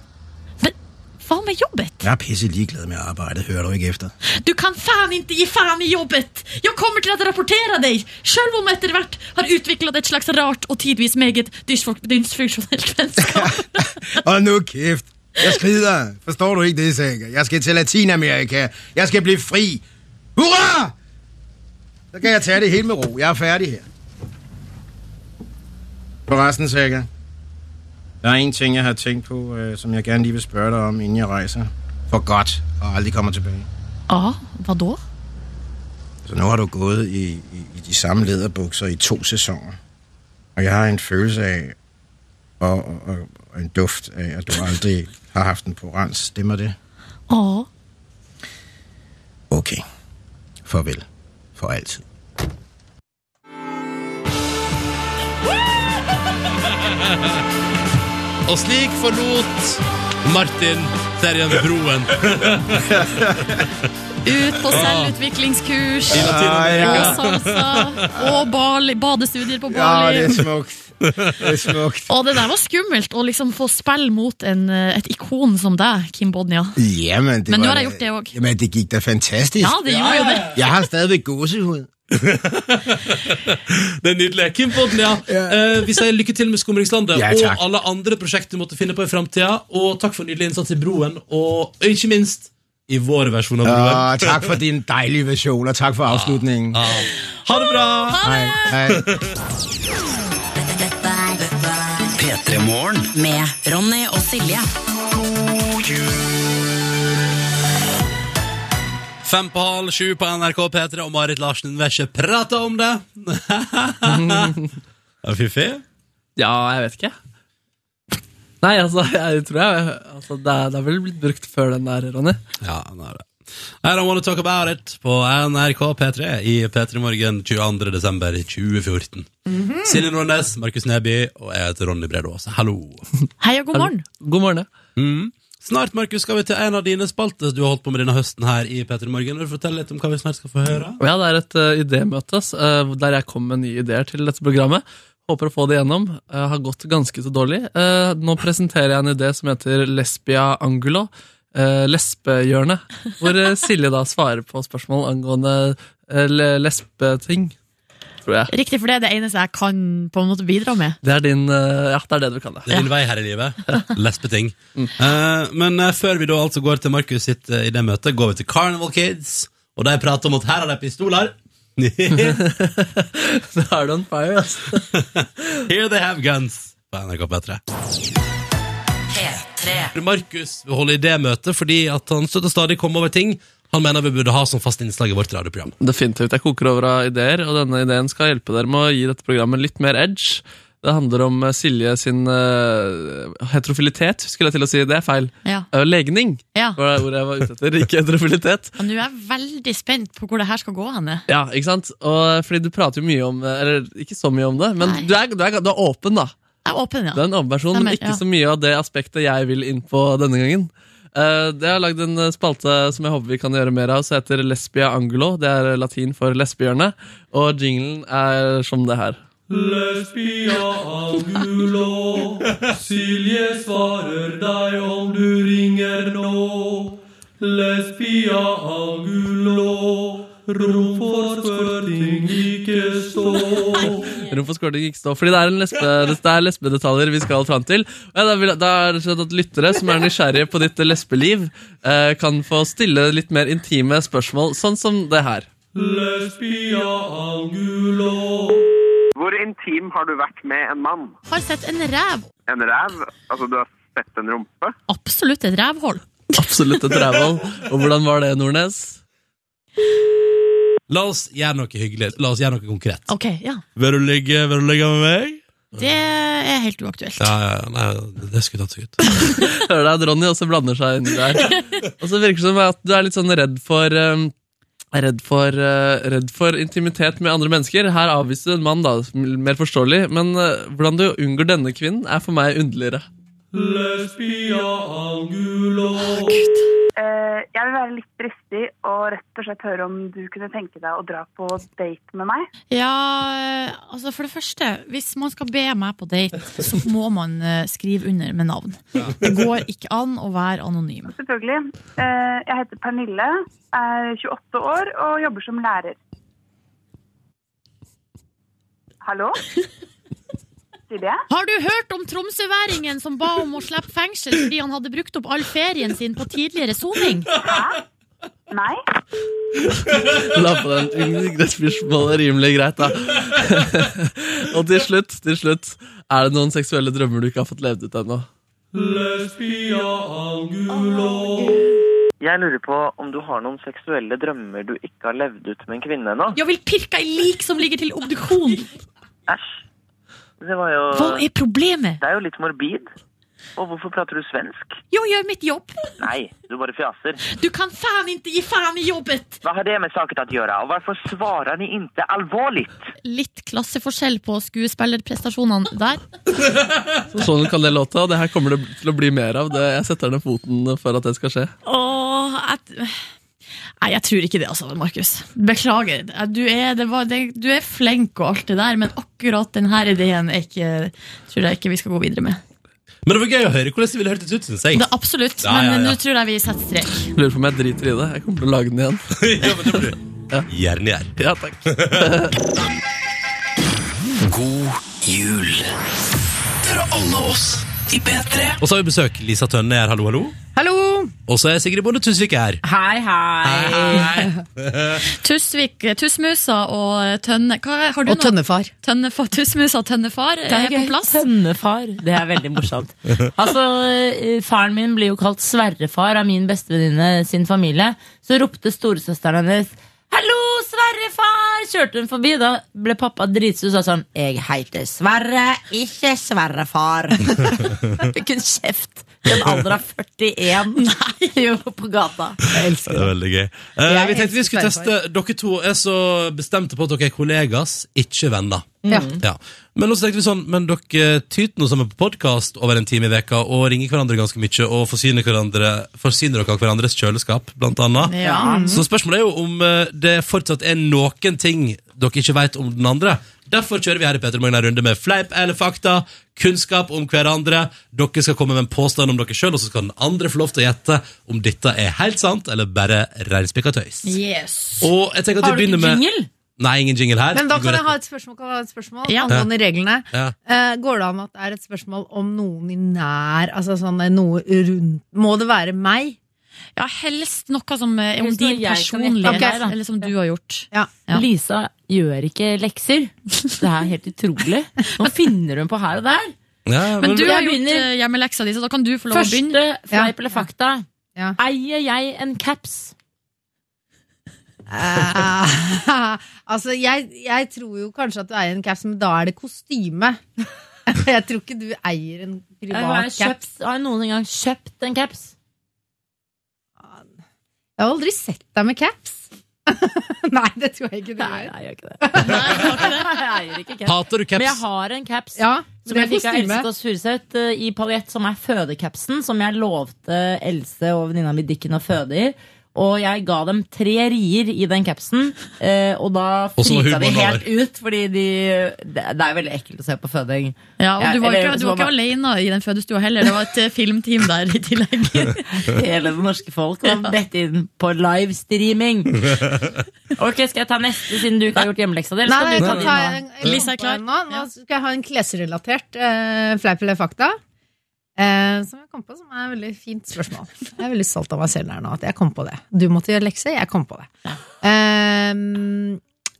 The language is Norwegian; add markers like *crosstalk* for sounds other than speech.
Men hva med jobbet? Jeg er pisse ligeglad med arbejdet, hører du ikke efter? *laughs* Du kan faen ikke gi faen i jobbet! Jeg kommer til å rapportere deg, selv om jeg etter hvert har utviklet et slags rart og tidvis meget dysfunk- dysfunksjonelt vennskap. *laughs* Og nu kæft. Jeg skrider. Forstår du ikke det, Saga? Jeg skal til Latinamerika. Jeg skal blive fri. Hurra! Så kan jeg tage det helt med ro. Jeg er færdig her. Forresten, Saga. Der er en ting, jeg har tænkt på, øh, som jeg gerne lige vil spørge dig om, inden jeg rejser. For godt, og aldrig kommer tilbage. Ja, hva da? Så nu har du gået i, i, i de samme læderbukser i to sæsoner. Og jeg har en følelse af, og, og, og, og en duft af, at du aldrig har haft den på rens. Stemmer det? Ja. Okay. Farvel. For altid. Og slik forlot Martin Terjen Broen Ut på selvutviklingskurs. i Latin-Amerika. Og salsa. Og Bali, badestudier på Bali. smukt. Det er smukt. Og det der var skummelt å liksom få spille mot en, eh, et ikon som deg, Kim Bodnia. Jamen, det Men nu var har da- jeg gjort det også. Jamen, det gik da fantastisk. Ja, det gjorde jo det. Jeg har stadigvæk gåsehud. Det er nydelig. Kim Bodnia, eh, vi sier lykke til med Skumringslandet Ja, takk. og alle andre prosjekter du måtte finne på i framtida. Og takk for nydelig innsats i Broen, og ikke minst i vår versjon av Broen. Og tak for din dejlige version, og tak for afslutningen. Ha det bra! Hej, hej. Dette er P3 Morgen. med Ronny og Silje. God jul. Fem på halv sju på NRK P3, og Marit Larsen vil ikke prate om det. *laughs* Ja, Fiffig. Ja, jeg vet ikke. Nei, altså, jeg tror jeg altså, det, er, det er vel blitt brukt før den der, Ronny. Ja, han er det. I don't wanna talk about it på NRK P3 i P3 Morgen 22. desember 2014. Silje Nordnes, Markus Neby og jeg heter Ronny Brede Aase. Hallo. Hei og god morgen. God morgen. ja. Mm. Snart, Markus, skal vi til en av dine spalter du har holdt på med denne høsten her i P3 Morgen. Vil du fortelle litt om hva vi snart skal få høre? Ja, det er et uh, idémøte s- eh, der jeg kom med nye ideer til dette programmet. Håper å få det gjennom. Eh, har gått ganske så dårlig. Eh, nå presenterer jeg en idé som heter Lesbia Angulo. Uh, lesbehjørnet. Hvor eh, Silje da svarer på spørsmål angående eh, le- lesbeting, tror jeg. Riktig, for det er det eneste jeg kan på en måte bidra med. Det er din eh, Ja, det er det du kan, det. *laughs* Det er din vei her i livet. Lesbeting. Eh, men eh, før vi da altså går til Markus sitt eh, i det møtet, går vi til Carnival Kids, og de prater om at her har de pistoler. *laughs* Here Det er du on fire, altså. they have guns. På NRK P3. P3. Markus vil holde idémøte fordi at han støtter stadig komme over ting han mener vi burde ha som fast innslag i vårt radioprogram. Definitivt. Jeg koker over av ideer, og denne ideen skal hjelpe dere med å gi dette programmet litt mer edge. Det handler om eh, Silje sin eh, heterofilitet, skulle jeg til å si. Det er feil. Ja. Eh, legning Ja. var det ordet jeg var ute etter, ikke heterofilitet. Og nå er jeg veldig spent på hvor det her skal gå henne. Ja, ikke sant? Og, fordi du prater jo mye om eh, Eller ikke så mye om det, men Nei. du er, du, er, du er åpen, da. Jeg er åpen, Du ja. er en åpen person, Stemmer, men ikke ja. så mye av det aspektet jeg vil inn på denne gangen. Eh, jeg har lagd en eh, spalte som jeg håper vi kan gjøre mer av, som heter Lesbia Angulo. Det er eh, latin for lesbehjørne. Og jinglen er som det her. Lesbia Angulo, Silje svarer deg om du ringer nå. Lesbia Angulo, rom for skvørting ikke stå. rom for skvørting ikke stå. Fordi det er, en lesbe, det er lesbedetaljer vi skal fram til. Og ja, da, vil, da er det sånn at lyttere som er nysgjerrige på ditt lesbeliv, eh, kan få stille litt mer intime spørsmål, sånn som det her. Lesbia Angulo. Hvor intim har du vært med en mann? Har sett en ræv. En ræv? Altså, du har sett en rumpe? Absolutt et rævhold. Absolutt et rævhold. Og hvordan var det, Nordnes? La oss gjøre noe hyggelig. La oss gjøre noe konkret. Ok, ja. Vil du ligge, vil du ligge med meg? Det er helt uaktuelt. Ja, ja, nei, det skulle tatt seg ut. *laughs* Hører deg at Ronny også blander seg inn der. Og så virker det som at du er litt sånn redd for um, Redd for, eh, redd for intimitet med andre mennesker. Her avviser du en mann, da, som er mer forståelig, men eh, hvordan du unngår denne kvinnen, er for meg underligere. Eh, jeg vil være litt dristig og rett og slett høre om du kunne tenke deg å dra på date med meg. Ja, altså for det første, hvis man skal be meg på date, så må man eh, skrive under med navn. Det går ikke an å være anonym. Selvfølgelig. Eh, jeg heter Pernille, er 28 år og jobber som lærer. Hallo? Silje? Har du hørt om tromsøværingen som ba om å slippe fengsel fordi han hadde brukt opp all ferien sin på tidligere soning? Nei? La på den. Det spørsmålet er rimelig greit, da. *laughs* Og til slutt, til slutt, er det noen seksuelle drømmer du ikke har fått levd ut ennå? Jeg lurer på om du har noen seksuelle drømmer du ikke har levd ut med en kvinne ennå? Jeg vil pirke ei lik som ligger til obduksjon! Æsj. Det var jo Hva er problemet? Det er jo litt morbid. Og hvorfor prater du svensk? Jo, gjør mitt jobb! Nei, du bare fjaser. Du kan faen ikke gi faen i jobbet! Hva har det med saken å gjøre? Og hvorfor svarer ni ikke alvorlig? Litt klasseforskjell på skuespillerprestasjonene der. Sånn kan det låte, og det her kommer det til å bli mer av. Det, jeg setter ned foten for at det skal skje. Åh, jeg... Nei, jeg tror ikke det, altså, Markus. Beklager. Du er, det var, det, du er flink og alt det der, men akkurat denne ideen er ikke, tror jeg ikke vi skal gå videre med. Men det var gøy å høre hvordan det ville hørtes ut, synes jeg. Det, absolutt, Ja, men ja, ja. nå tror jeg vi setter strek. Lurer på om jeg driter i det. Jeg kommer til å lage den igjen. *laughs* *laughs* ja, men det må du. Gjerne gjør. Ja, takk. God jul fra alle oss i P3. Og så har vi besøk Lisa Tønne her, hallo, hallo. Hallo! Og så er Sigrid Bonde Tusvik her. Hei, hei. Tusvik, Tussmusa og eh, Tønne Hva, er- Har du Og noe? tønnefar. Tønnefa, Tussmusa og Tønnefar er på plass. Tønnefar. Det er veldig morsomt. Altså, eh, Faren min blir jo kalt Sverrefar av min bestevenninne eh, sin familie. Så ropte storesøsteren hennes 'Hallo, Sverrefar!' Kjørte hun forbi. Da ble pappa dritsur og sa sånn 'Jeg heter Sverre, ikke Sverrefar'. *laughs* Fikk hun kjeft i en alder av *laughs* 41 Nei. *laughs* jo, på gata. Jeg elsker Det er veldig gøy. Eh, Jeg vi tenkte vi elsker skulle teste Dere to er så bestemte på at dere er kollegas, ikke venner. Ja. Ja. Men også tenkte vi sånn Men dere tyter nå sammen på podkast over en time i veka og ringer hverandre ganske mye og forsyner, hverandre, forsyner dere av hverandres kjøleskap, blant annet. Ja. Mhm. Så spørsmålet er jo om eh, det fortsatt er noen ting dere ikke vet om den andre. Derfor kjører vi her i Peter Magne en runde med fleip eller fakta, kunnskap om hverandre. Dere skal komme med en påstand om dere sjøl, og så skal den andre få lov til å gjette om dette er helt sant eller bare reinspikka tøys. Yes. Og jeg tenker at Har vi du begynner ikke med jingle? Nei, ingen jingle her. Men da Vi går kan jeg rett- ha et spørsmål, kan jeg ha et spørsmål Ja. angående reglene. ja. Eh, går det an at det er et spørsmål om noen i nær Altså sånn eh, noe rundt Må det være meg? Ja, helst noe som eh, er om Helst noe din jeg kan personlighet, gjette meg, da. eller som du har gjort. Ja. Lisa gjør ikke lekser. Det er helt utrolig. Nå finner hun på her og der. Ja, Men du Jeg har gjort begynner. eh, hjemmeleksa di, så da kan du få lov å begynne. Første Ja. fleip eller fakta. Ja. Eier jeg en caps? Eh, *laughs* altså, jeg, jeg tror jo kanskje at du eier en caps, men da er det kostyme. *laughs* jeg tror ikke du eier en Har jeg, privat caps. kjøpt, har jeg noen gang kjøpt en caps? Jeg har aldri sett deg med caps. *laughs* Nei, det tror jeg ikke du gjør. jeg gjør ikke det. *laughs* Nei, jeg, har ikke det. *laughs* jeg eier ikke caps. Hater du Men jeg caps? har en caps Ja, men som det jeg er fikk av Else kostyme. Kåss Furuseth eh, i paljett, som er fødecapsen, som jeg lovte Else og venninna mi Dikken å føde i. Og jeg ga dem tre rier i den capsen, eh, og da Og så var frika de humoren helt ut. Fordi de, det det er veldig ekkelt å se på føding. Ja, og Ja, du var eller ikke, så du var var ikke alene i den fødestua heller, det var et eh, filmteam der i *laughs* tillegg. Hele det norske folk var bedt inn på livestreaming. Ok, Skal jeg ta neste, siden du ikke har gjort hjemmeleksa di? eller Nei, skal du jeg ta kan din ta nå? en, jeg Lisa er kom på en klar. Nå. nå Ja. skal jeg ha en klesrelatert eh, fleip eller fakta. eh, som jeg kom på, som er et veldig fint spørsmål. Jeg er veldig stolt av meg selv her nå, at jeg kom på det. Du måtte gjøre lekser, jeg kom på det. Ehm,